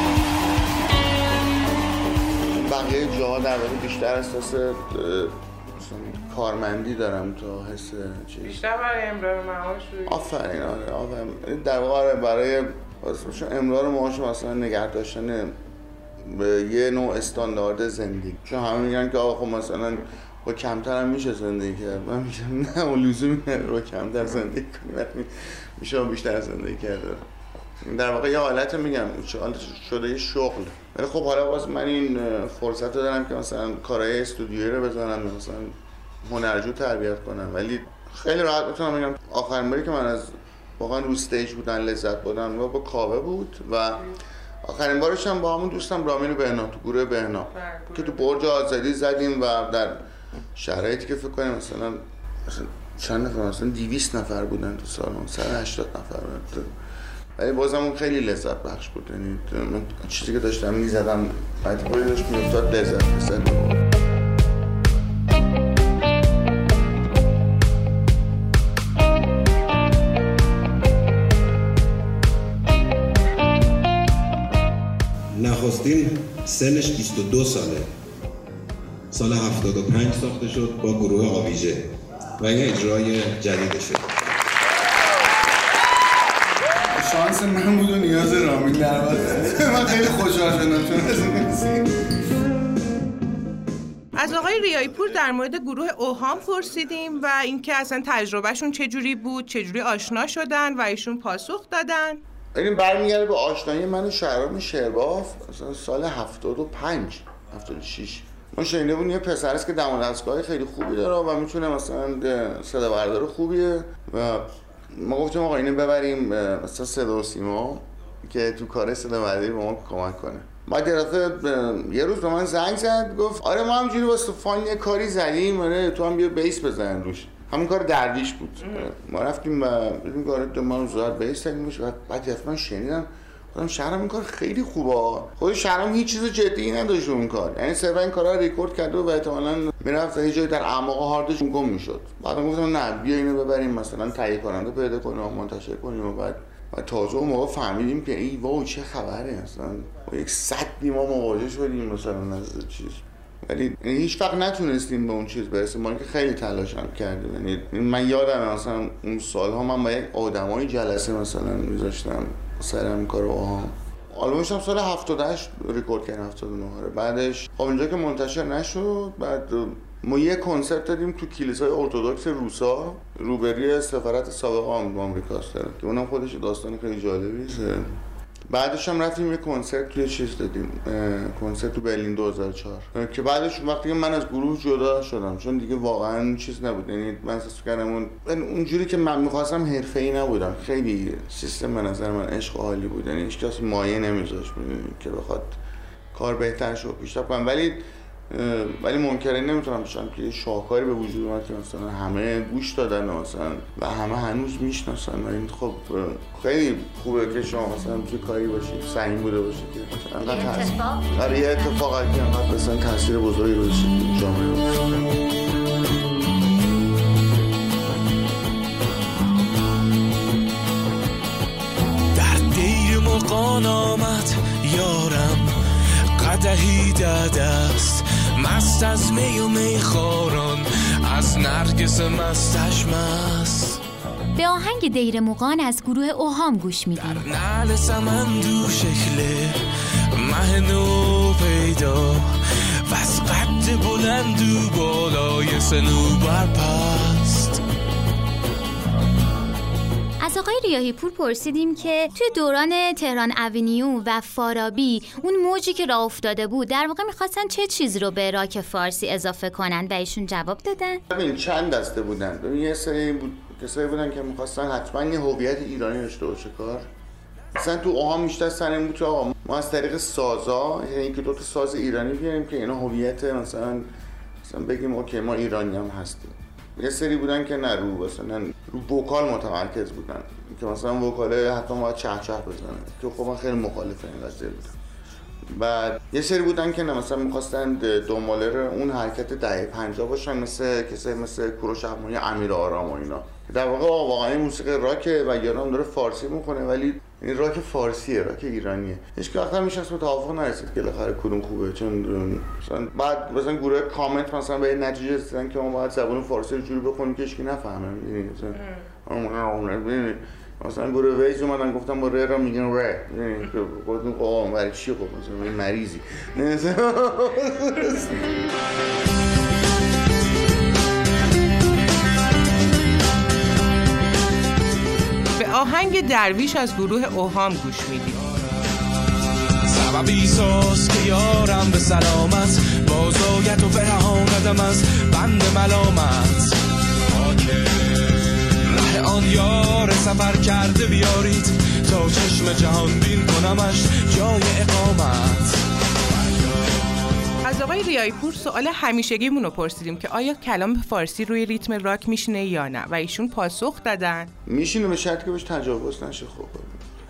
مثلا کارمندی دارم تا حس چیز. بیشتر برای امرار معاش آفرین آره آفرین. در واقع برای امرار معاش مثلا نگه داشتن به یه نوع استاندارد زندگی. چون همه میگن که آقا خب مثلا با کمتر هم میشه زندگی کرد. من میگم نه اون لزومی نداره. با کمتر زندگی کنی میشه بیشتر زندگی کرد. در واقع یه حالت میگم شده یه شغل. ولی خب حالا باز من این فرصت رو دارم که مثلا کارهای استودیویی رو بزنم مثلا هنرجو تربیت کنم. ولی خیلی راحت می‌تونم بگم آخرین باری که من از واقعا رو استیج بودن لذت بردم و با کاوه بود و آخرین بارش هم با همون دوستم رامین بهنا تو گروه بهنا که تو برج آزادی زدیم و در شرایطی که فکر کنیم مثلا چند نفر مثلا 200 نفر بودن تو سالن 180 نفر بودن. ولی بازم اون خیلی لذت بخش بود. یعنی من چیزی که داشتم می‌زدم اتفاقی داشت میافتاد لذت می‌بردم. نخستین سنش 22 ساله. سال 75 ساخته شد با گروه آویژه و این اجرای جدیدشه شانس من بود و نیاز رامین در. من خیلی خوشحال شدم چون از آقای ریایی پور در مورد گروه اوهام پرسیدیم و اینکه اصلا تجربهشون چجوری بود چجوری آشنا شدن و ایشون پاسخ دادن. این برمیگرده به آشنایی من و شهرام شرباف سال 75 76 ما شنیده بودیم یه پسر است که دم دستگاه خیلی خوبی داره و می‌تونه مثلا صدا بردار خوبیه و ما گفتیم آقا اینو ببریم مثلا صدا و سیما که تو کار صدا برداری به ما کمک کنه. بعد یه روز به من زنگ زد گفت آره ما همجوری واسه فان یه کاری زدیم آره تو هم بیا بیس بزن روش. همون کار درویش بود. ما رفتیم و این کار دو ما زاد بیس زدیم. بعد بعد من شنیدم گفتم شهرام این کار خیلی خوبه. خود شهرام هیچ چیز جدی نداشت اون کار. یعنی صرفا این کارا ریکورد کرده و احتمالاً می‌رفت یه جایی در اعماق هاردش گم می‌شد. بعد گفتم نه بیا اینو ببریم مثلا تهیه کننده پیدا کنیم منتشر کنیم و بعد. و تازه اون موقع فهمیدیم که ای واو چه خبره اصلا. با یک صدی ما مواجه شدیم مثلا از چیز. ولی یعنی هیچ وقت نتونستیم به اون چیز برسیم ما اینکه خیلی تلاش هم کردیم. یعنی من یادم مثلا اون سالها من با یک آدمای جلسه مثلا میذاشتم. سر این کارو ها آلبومش هم سال 78 ریکورد کردیم 79 آره. بعدش خب اینجا که منتشر نشد بعد ما یه کنسرت دادیم تو کلیسای ارتودکس روسا روبروی سفارت سابق آمریکاست. که اونم خودش داستان خیلی جالبی بعدش هم رفتیم یه کنسرت توی چیز دادیم کنسرت تو برلین 2004 اه، که بعدش وقتی من از گروه جدا شدم چون دیگه واقعا چیز نبود. یعنی من احساس کردم اون من اونجوری که من می‌خواستم حرفه‌ای نبودم. خیلی سیستم به نظر من عشق عالی بود. یعنی هیچ کسی مایه نمیذاشت که بخواد کار بهتر شد پیشرفت کنم ولی ولی منکری نمی‌تونم بشم که یه شاهکاری به وجود اومد که مثلا همه گوش دادن و مثلا و همه هنوز می‌شناسن. و این خب خیلی خوبه که شما مثلا توی کاری باشید سعیم بوده باشید که مثلا انقدر یه تاثیر- اتفاق؟ آره یه اتفاقی که انقدر مثلا تاثیر بزرگی جامعه باشید در دیر مقان آمد یارم قدهی داده است. مست از می و میخاران از نرگس مستش مست به آهنگ دیر موقان از گروه اوهام گوش میدیم. نعل سمندو شکل مه نو پیدا. و از قد بلند و بالای سنوبر پست از آقای ریاهی پور پرسیدیم که توی دوران تهران اونیو و فارابی اون موجی که راه افتاده بود در واقع می‌خواستن چه چیزی رو به راک فارسی اضافه کنن و ایشون جواب دادن؟ ببین چند دسته بودن. یه سری بود کسایی بودن که می‌خواستن حتما یه هویت ایرانی داشته باشه کار. مثلا تو اوهام بیشتر سر این بود که آقا ما از طریق سازا یعنی اینکه دو تا ساز ایرانی بیاریم که اینا هویت مثلا مثلا بگیم اوکی ما ایرانی هم هستیم. یه سری بودن که نه رو مثلا وکال متمرکز بودن. که مثلا وکاله حتما باید چه چه بزنه. که خب من خیلی مخالف این قضیه بودم. بعد یه سری بودن که مثلا می‌خواستن دنباله اون حرکت دهه 50 باشن مثل کسایی مثل کوروش احمدی امیر آرام و اینا. در واقع واقعا موسیقی راکه و یارم داره فارسی می‌کنه ولی این راک فارسیه راک ایرانیه. هیچ وقت هم میشه به توافق نرسید که بالاخره کدوم خوبه چون مثلا بعد مثلا گروه کامنت مثلا به نتیجه رسیدن که ما باید زبان فارسی رو جوری بخونیم که هیچ کی نفهمه می‌دونی؟ مثلا؟ مثلا گروه ویز اومدن گفتم با ره را میگن؟ که گفتم آقا برای چی؟ خب مثلا مریضی. به آهنگ درویش از گروه اوهام گوش میدیم. سببی ساز که یارم به سلامت بازاید و برهاندم از بند ملامت. ره آن یار سفر کرده بیارید تا چشم جهان بین کنمش جای اقامت. از آقای ریایی پور سوال همیشگیمون رو پرسیدیم که آیا کلام فارسی روی ریتم راک میشینه یا نه و ایشون پاسخ دادن. میشینه به شرطی که بهش تجاوز نشه خب.